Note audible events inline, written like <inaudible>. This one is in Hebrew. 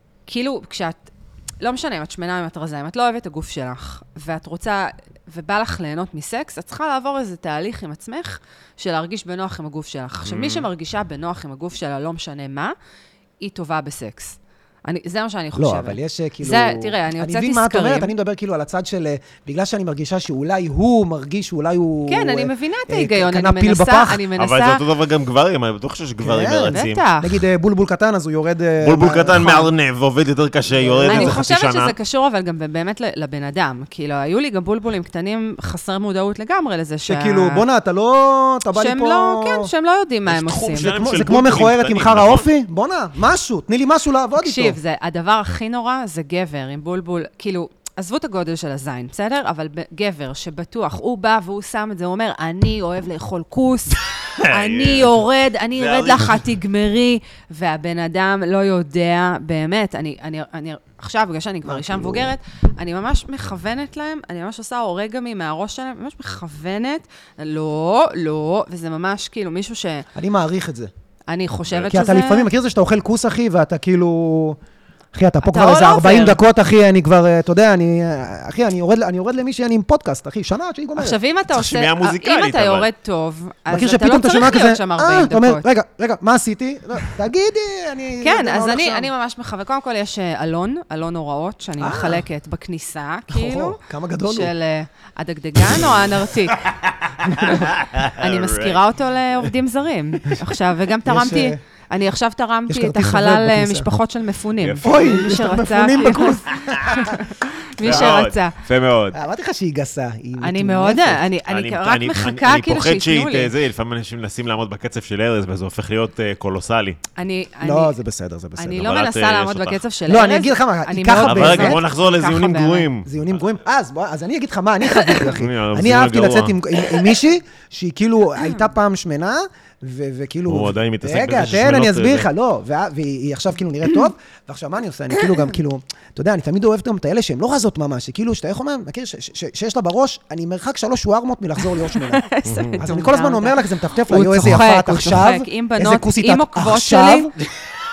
שכאילו, כשאת... לא משנה אם את שמנה או אם את רזה, אם את לא אוהבת את הגוף שלך, ואת רוצה, ובא לך ליהנות מסקס, את צריכה לעבור איזה תהליך עם עצמך של להרגיש בנוח עם הגוף שלך. עכשיו, מי Mm. שמרגישה בנוח עם הגוף שלה, לא משנה מה, היא טובה בסקס. אני, זה מה שאני חושבת. לא, אבל יש אה, כאילו... זה, תראה, אני הוצאתי אני מבין מה את אומרת, סקרים. אני מדבר כאילו על הצד של... אה, בגלל שאני מרגישה שאולי הוא מרגיש שאולי הוא... כן, אני אה, מבינה את אה, ההיגיון, קנה אני פיל מנסה, בפח. אני מנסה... אבל זה אותו דבר גם גברים, אני בטוח שיש גברים כן, מרצים. בטח. נגיד אה, בולבול קטן, אז הוא יורד... אה, בולבול מה- קטן מארנב, עובד יותר קשה, יורד נכון. אני איזה חצי חושבת שנה. שזה קשור, אבל גם באמת ל- לבן אדם. כאילו, היו לי גם בולבולים קטנים חסרי מודעות לגמרי לזה שה- שכאילו, כאילו, בואנה, אתה לא... אתה בא לי פה... אה. שהם לא, כן, שהם לא יודעים מה יש הם תחום עושים. של- זה כמו- של זה כמו בולבולים מכוערת עם קטנים, חרא נכון? אופי? בואנה, משהו, תני לי משהו לעבוד איתו. תקשיב, זה- הדבר הכי נורא זה גבר עם בולבול, כאילו... עזבו את הגודל של הזין, בסדר? אבל ב- גבר שבטוח, הוא בא והוא שם את זה, הוא אומר, אני אוהב לאכול <laughs> כוס, אני אה, יורד, אני זה ארד הריב. לך, את תגמרי. והבן אדם לא יודע, באמת, אני, אני, אני עכשיו, בגלל שאני כבר כאילו? אישה מבוגרת, אני ממש מכוונת להם, אני ממש עושה אורגמי מהראש שלהם, ממש מכוונת, לא, לא, וזה ממש כאילו מישהו שאני אני מעריך את זה. חושבת כי שזה... אתה לפעמים מכיר את זה שאתה אוכל כוס, אחי, ואתה כאילו... אחי, אתה פה אתה לא כבר all איזה 40 over. דקות, אחי, אני כבר, אה, אתה יודע, אני... אה, אחי, אני יורד- אני יורד למישהי, אני עם פודקאסט, אחי, שנה עד שהיא גומרת. עכשיו, אם אתה אה, צריך עושה, אה, שמיעה מוזיקלית, אם אתה אבל. יורד טוב, מכיר אז אתה שפתאום לא אתה שומע צריך כזה, להיות שם 40 אה, אתה אומר, דקות. רגע, רגע, מה עשיתי? לא, תגידי, אני... כן, יודע מה אז הולך אני, שם." אני ממש מכוונת. קודם כל, יש אה, אלון, אלון הוראות, שאני אה. מחלקת <laughs> בכניסה, אוהו, כאילו. כמה גדול הוא. של אה, הדגדגן או <laughs> הנרתיק. אני מזכירה אותו לעובדים זרים. עכשיו, וגם תרמתי, אה, אני עכשיו יש תרמתי את כרטיס החלל חובב אה, בכניסה. משפחות של מפונים. יפה. אוי, <laughs> מי יש לך שרצה, מפונים כאילו. <laughs> בקורס. מי מאוד, שרצה. יפה מאוד. אה, אמרתי לך שהיא גסה, היא מטונפת. אני מאוד, אה, אני אני רק אני- מחכה כאילו אני פוחד שייתנו שהיא, לי. ת- זה, לפעמים אנשים מנסים לעמוד בקצב של ארז, וזה הופך להיות אה, קולוסלי. אני, לא, אני- זה בסדר, זה בסדר. אני לא אבל את, מנסה אה, לעמוד יש אותך. בקצב של ארז. לא, אני אגיד לך מה, היא אני ככה מאוד אבל רגע, לא, באמת- באמת? בואו נחזור לזיונים ככה באמת. <laughs> גרועים. זיונים גרועים. אז, בוא, אז אני אגיד לך מה <laughs> אני חוויתי, אחי. אני, הזיון אני אהבתי הגרוע. לצאת עם, עם, עם מישהי שהיא <laughs> כאילו הייתה פעם שמנה, ו, וכאילו... הוא עדיין מתעסק רגע, בזה ששמנות אה, תן, אני זה- אסביר לך, לא. וה- והיא עכשיו כאילו נראית <clears throat> טוב, ועכשיו מה אני עושה? אני כאילו גם כאילו... אתה יודע, אני תמיד אוהב גם את האלה שהן לא רזות ממש, שכאילו, שאתה איך אומר, מכיר, ש- ש- ש- שיש לה בראש, אני מרחק שלוש ווארמות מלחזור להיות <laughs> שמנה. איזה אז אני מטומטם כל הזמן אתה. אומר לך, זה מטפטף לה, הוא יואו, איזה צוחק, יפה את הוא עכשיו, צוחק. אם איזה בנות, כוסית אם את עוקבות עכשיו. שלי,